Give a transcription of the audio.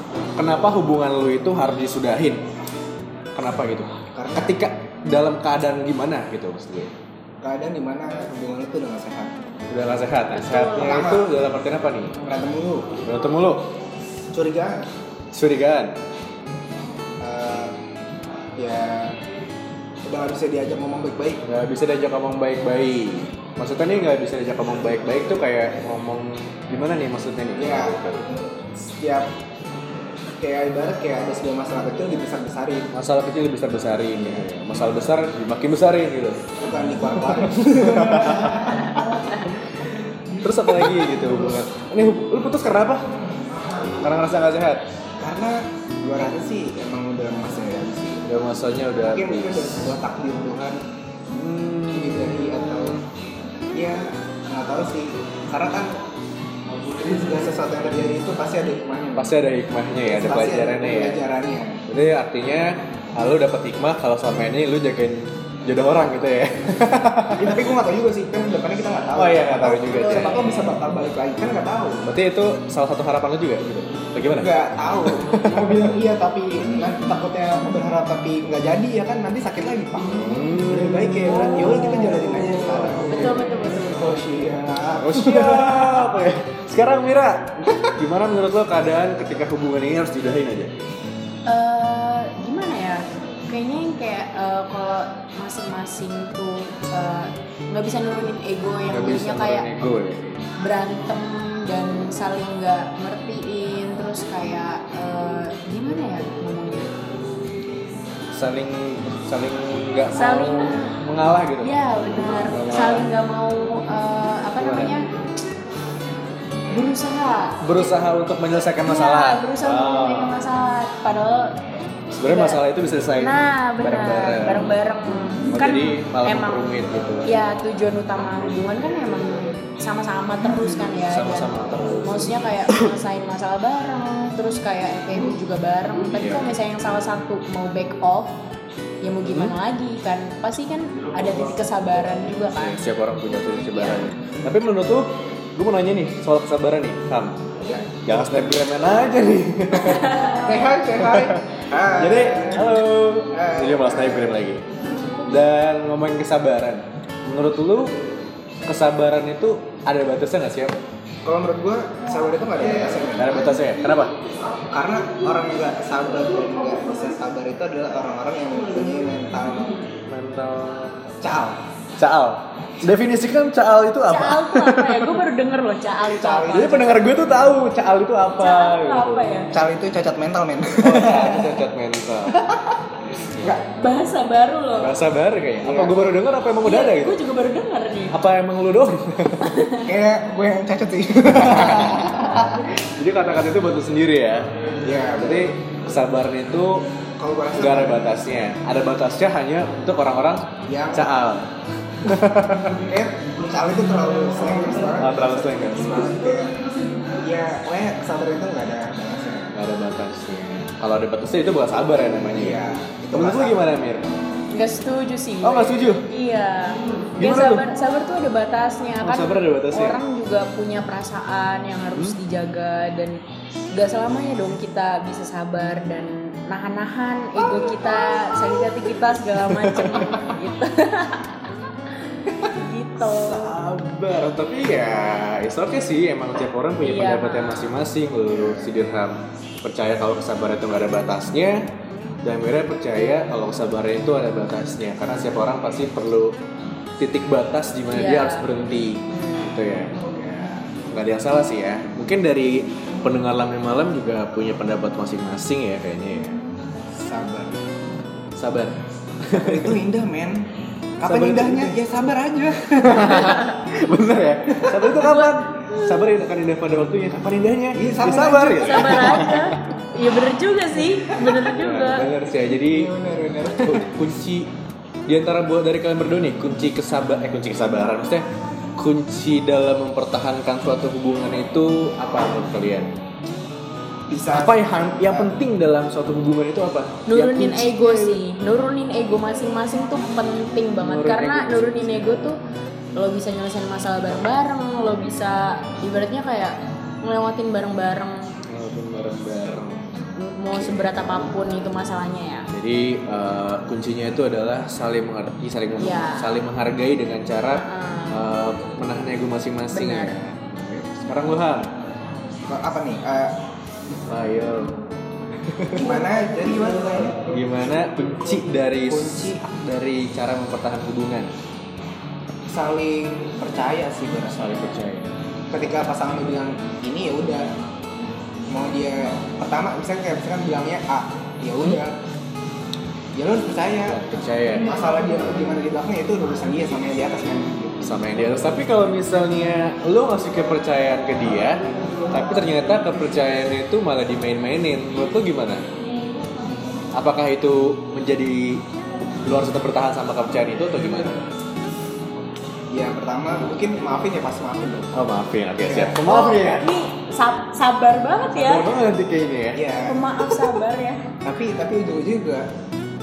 kenapa hubungan lu itu harus disudahin? Kenapa gitu? Karena- Ketika dalam keadaan gimana gitu maksudnya? Keadaan dimana hubungan itu dengan sehat. Udah nggak sehat. Nah, sehatnya Pertama. itu dalam artian apa nih? Berantem mulu, Berantem mulu, curiga curigaan. eh, ya udah nggak bisa diajak ngomong baik-baik Nggak bisa diajak ngomong baik-baik. Maksudnya nih nggak bisa diajak ngomong baik-baik tuh kayak ngomong gimana nih maksudnya nih? Iya. ya setiap kayak ibarat kayak ada sebuah masalah kecil dibesar-besarin Masalah kecil dibesar-besarin ya. Masalah besar makin besarin gitu. bukan dikeluar Terus apa lagi gitu hubungan? Ini hub- lu putus karena apa? Karena ngerasa nggak sehat. karena gua rasa sih emang udah masanya sih Udah masanya udah mungkin itu habis. udah sebuah takdir Tuhan Hmm, gitu dari atau ya nggak tahu sih karena kan segala sesuatu yang terjadi itu pasti ada hikmahnya pasti ada hikmahnya ya, ada Pasti pelajarannya ya. pelajarannya Jadi artinya ah, lu dapat hikmah kalau selama ini lu jagain jodoh orang gitu ya. Ya, tapi gue gak tau juga sih, kan depannya kita gak tau Oh iya, nggak tahu juga. Kita siapa tahu bisa bakal balik lagi, kan gak tau Berarti itu salah satu harapan lu juga gitu. Bagaimana? Gak tau, mau bilang iya tapi nanti takutnya berharap tapi gak jadi ya kan Nanti sakit lagi pak Hmm. Lebih baik ya, berarti yaudah kita jalanin aja sekarang betul betul betul Oh siap Oh siap ya. Sekarang Mira, gimana menurut lo keadaan ketika hubungan ini harus diudahin aja? eh gimana ya kayaknya yang kayak eh, kalau masing-masing tuh eh, nggak bisa nurunin ego yang Nggak jadinya nurunin kayak ego ya. berantem dan saling nggak ngertiin terus kayak eh, gimana ya ngomongnya Saling saling nggak mau Saling- mengalah gitu. ya benar Nggak mau. saling nggak mau eh, apa Gimana? namanya berusaha Berusaha untuk menyelesaikan masalah. Iya, berusaha Oh. menyelesaikan masalah padahal Sebenarnya masalah itu bisa selesai Nah, benar. bareng-bareng. Bareng-bareng. Oh, Kan jadi malah emang memperumit gitu. ya tujuan utama hubungan kan emang sama-sama terus kan ya. dan Sama-sama terus. Maksudnya kayak ngelesain masalah bareng, terus kayak FPM juga bareng. Tapi Iya. kalau misalnya yang salah satu mau back off, ya mau gimana Hmm. lagi kan? Pasti kan ada titik kesabaran juga kan. Ya, Setiap orang punya tuh kesabarannya. Tapi menurut lu, gue mau nanya nih soal kesabaran nih, Sam. Iya. Jangan snapgraman aja nih. Say hi, say hi. Hai. Jadi, halo. Iya. Hai. Jadi dia malah snapgram lagi. Dan ngomongin kesabaran. Menurut lu, kesabaran itu ada batasnya nggak sih? Am? kalau menurut gua sabar itu nggak ada batasnya. Nggak Ada batasnya ya? Kenapa? karena orang yang nggak sabar dan nggak bisa sabar itu adalah orang-orang yang mempunyai mental Mental. cal Caal. Definisikan caal itu apa? Caal tuh apa ya? Gue baru denger loh caal itu Caal apa. Jadi pendengar gue tuh tahu caal itu apa. Caal tuh gitu. apa ya? cal itu cacat mental men Oh, caal itu cacat mental. Bahasa baru loh. Bahasa baru kayaknya. Apa gue baru denger apa emang udah ada gitu? Gue juga baru denger nih. Apa emang lu doang? kayak gue yang cacat sih Jadi kata-kata itu buat lu sendiri ya. ya Berarti kesabaran itu kalau gue nggak ada batasnya. Ada batasnya hanya untuk orang-orang Yang- caal. kayak cal eh, itu terlalu slangers banget Ah, terlalu slangers. Banget, kayak, ya pokoknya sabar itu nggak ada batasnya Nggak ada batasnya. Kalau ada batasnya itu bukan sabar ya namanya. Iya, itu Menurut lu bahasa. gimana Mir? Gak setuju sih. Oh nggak setuju? Iya. Ya, Gimana sabar, sabar tuh ada batasnya Oh, kan. sabar ada batasnya. Hmm? Orang juga punya perasaan yang harus dijaga dan gak selamanya dong kita bisa sabar dan nahan-nahan ego kita, sakit hati kita segala macem gitu. gitu. Sabar, tapi ya it's okay sih emang tiap orang punya Iya, pendapatnya Mas. masing-masing loh si Dirham percaya kalau kesabaran itu nggak ada batasnya dan Mira percaya kalau kesabaran itu ada batasnya karena setiap orang pasti perlu titik batas di mana Iya. Hmm. dia harus berhenti gitu ya Ya, nggak ada yang salah sih ya mungkin dari pendengar lambe malam juga punya pendapat masing-masing ya kayaknya ya sabar sabar itu indah men Sabar kapan itu indahnya indah. ya sabar aja bener ya sabar itu kapan sabar akan indah pada waktunya kapan indahnya Iya, Ya, sabar sabar aja. ya Sabar aja. Iya bener juga sih, bener Ya, juga. bener sih ya. Jadi bener bener ku- kunci di antara buat dari kalian berdua nih, kunci kesabar eh kunci kesabaran maksudnya kunci dalam mempertahankan suatu hubungan itu apa menurut kalian? bisa Apa yang han- yang penting dalam suatu hubungan itu apa? Ya, nurunin kunci. ego sih nurunin ego masing-masing tuh penting banget Nurunin karena ego nurunin ego tuh lo bisa nyelesain masalah bareng-bareng lo bisa ibaratnya kayak ngelewatin bareng-bareng Ngelakuin bareng-bareng. mau seberat apapun itu masalahnya ya Jadi eh, kuncinya itu adalah saling mengerti, saling meng- Iya. Ah. saling menghargai dengan cara eh, menahan ego masing-masing. Benar. ya. Oke. Sekarang lu ha, apa nih Eh, ayo gimana jadi gimana pertanyaannya? gimana kunci dari Kunci. dari cara mempertahankan hubungan saling percaya sih gue rasa saling percaya ketika pasangan lu bilang ini ya udah mau dia pertama misalnya kayak misalkan bilangnya A ya udah ya lu harus percaya Saling percaya masalah dia gimana di belakangnya itu urusan dia sama yang di atas kan sama yang di atas tapi kalau misalnya lo ngasih kepercayaan ke dia tapi ternyata kepercayaan itu malah dimain-mainin menurut lo gimana apakah itu menjadi lo harus tetap bertahan sama kepercayaan itu atau gimana ya pertama mungkin maafin ya pas maafin dong oh maafin oke siap. maafin ya Oh, ini sab- sabar banget ya Sabar banget nanti kayaknya ya ya pemaaf sabar ya tapi tapi ujung-ujungnya juga